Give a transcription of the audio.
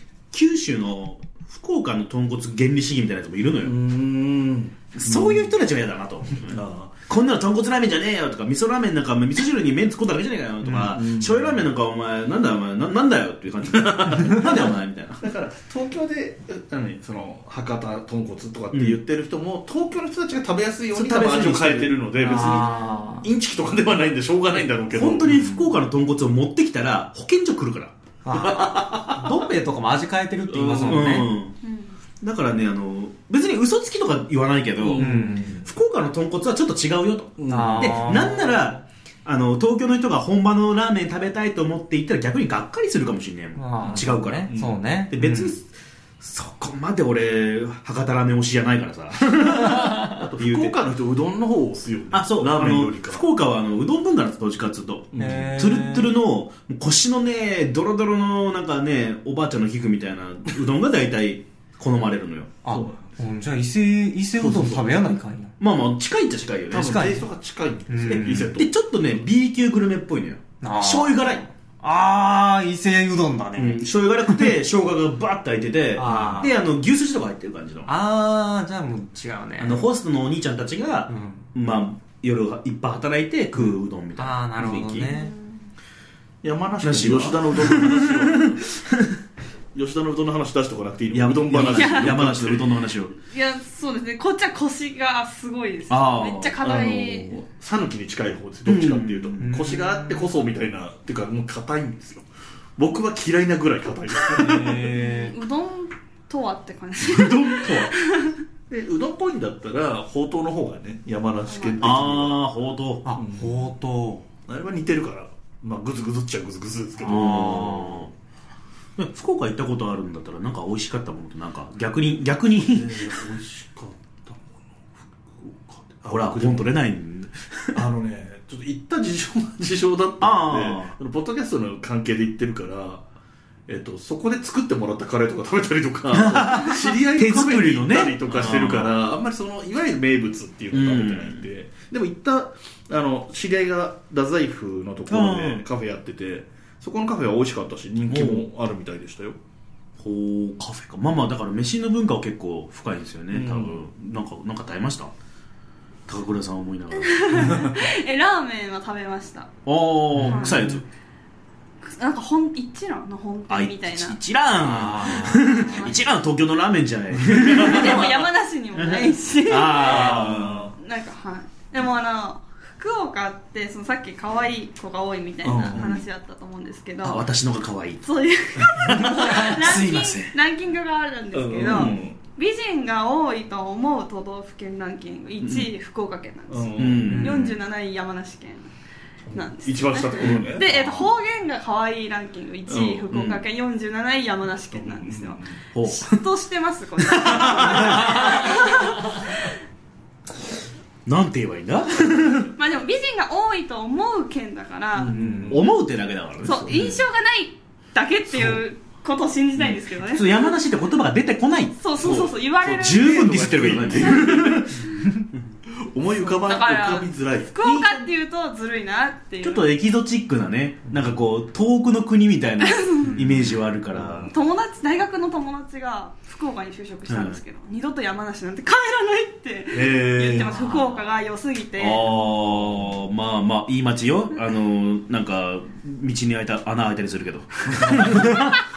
九州の福岡の豚骨原理主義みたいなやつもいるのよ、うんそういう人たちは嫌だなと思うこんなの豚骨ラーメンじゃねえよとか味噌ラーメンなんかお前味噌汁に麺突っ込んだだけじゃねえかよとか、醤油ラーメンなんかお前なんだよお前ななんだよっていう感じなんだよお前みたいなだから東京で何その博多豚骨とかって言ってる人も、東京の人たちが食べやすいようにそう多食分べやすい味ようをに変えてるので別にあインチキとかではないんでしょうがないんだろうけど本当に福岡の豚骨を持ってきたら保健所来るから あ。どん兵衛とかも味変えてるって言いますもんうね。んだからねあの別に嘘つきとか言わないけど、うん。福岡の豚骨はちょっと違うよとあーでなんならあの東京の人が本場のラーメン食べたいと思って行ったら逆にがっかりするかもしれないもまんあ違うから、ね。そうね。で別に、うんそこまで俺博多ラーメン推しじゃないからさあと福岡の人うどんの方を押すよねあそうラーメンよありのか福岡はあのうどん文化なんですどっちかっつうとへーつるッつるの腰のねドロドロのなんかねおばあちゃんの皮膚みたいなうどんが大体好まれるのよあ、うんじゃあ伊勢、伊勢うどん食べやないかんや。まあまあ近いっちゃ近いよね多分近いテイストが近いんですうんね伊勢とでちょっとね B 級グルメっぽいのよあー醤油辛いあー、伊勢うどんだうんね。醤油辛 くて生姜がバーッと入っててでああーの牛すじとか入ってる感じのああー、じゃあもう違うね。のホストのお兄ちゃんたちがう、ん。まあ夜いっぱい働いて食ううどんみたいあー、ななるほ雰囲ど気、ね。山梨なのしは吉田のうどんの 話を吉田のうどんの話出してこなくていいのうどん話山梨のうどんの話をいやそうですねこっちは腰がすごいですめあーっちゃ硬いあの讃岐に近い方ですどっちかっていうと、ん腰があってこそみたいなっていうかもう硬いんですよ僕は嫌いなぐらい硬い ですえうどんとはって感じうどんとはでうどんっぽいんだったらほうとうの方がね山梨県的にはああほうとうー、あ、ほうとあれは似てるからまあグズグズっちゃグズグズですけどあーえ福岡行ったことあるんだったらなんか美味しかったものってなんか逆に逆にえー美味しかったもの福岡でほら本取れないんであのね、ちょっと行った事情が事情だったんであ、そのポッドキャストの関係で行ってるから、えっと、そこで作ってもらったカレーとか食べたり とか、知り合いのカフェに行ったりとかしてるか手作りら、あんまりその、いわゆる名物っていうのを食べてないんで、でも行った、あの、知り合いが太宰府のところうでんカフェやってて、そこのカフェは美味しかったし、人気もあるみたいでしたよ。ほうカフェかまあまあだから飯の文化は結構深いですよね多分、なんかなんか耐えました高倉さん思いながらえラーメンは食べましたおー、うん臭いやつなんか本一蘭の本あ店いみたいな一蘭一蘭は東京のラーメンじゃない でも山梨にもないしあなんかはいでもあの福岡ってそのさっき可愛い子が多いみたいな話だったと思うんですけーど、あ私のが可愛いそういうラン すキいングませんランキングがあるんですけうど、ん美人が多いと思う都道府県ランキング1位福岡県なんですよ、うん47位山梨県なんですよ一番下ってことね。で、えっと方言が可愛いランキング1位うん福岡県、47位山梨県なんですよ、ほう嫉妬してますこれ なんて言えばいいんだまあでも美人が多いと思う県だから、思うってだけだからねそう印象がないだけっていうことを信じたいんですけどね、そう山梨って言葉が出てこないそうそうそうそう言われる十分ディスってるけどね思い浮かばだから浮かびづらい。福岡っていうとずるいなっていう ちょっとエキゾチックなねなんかこう遠くの国みたいなイメージはあるから、友達大学の友達が福岡に就職したんですけど、二度と山梨なんて帰らないって言ってます、福岡が良すぎてああまあまあいい街よあのなんか道に開いた穴開いたりするけどあと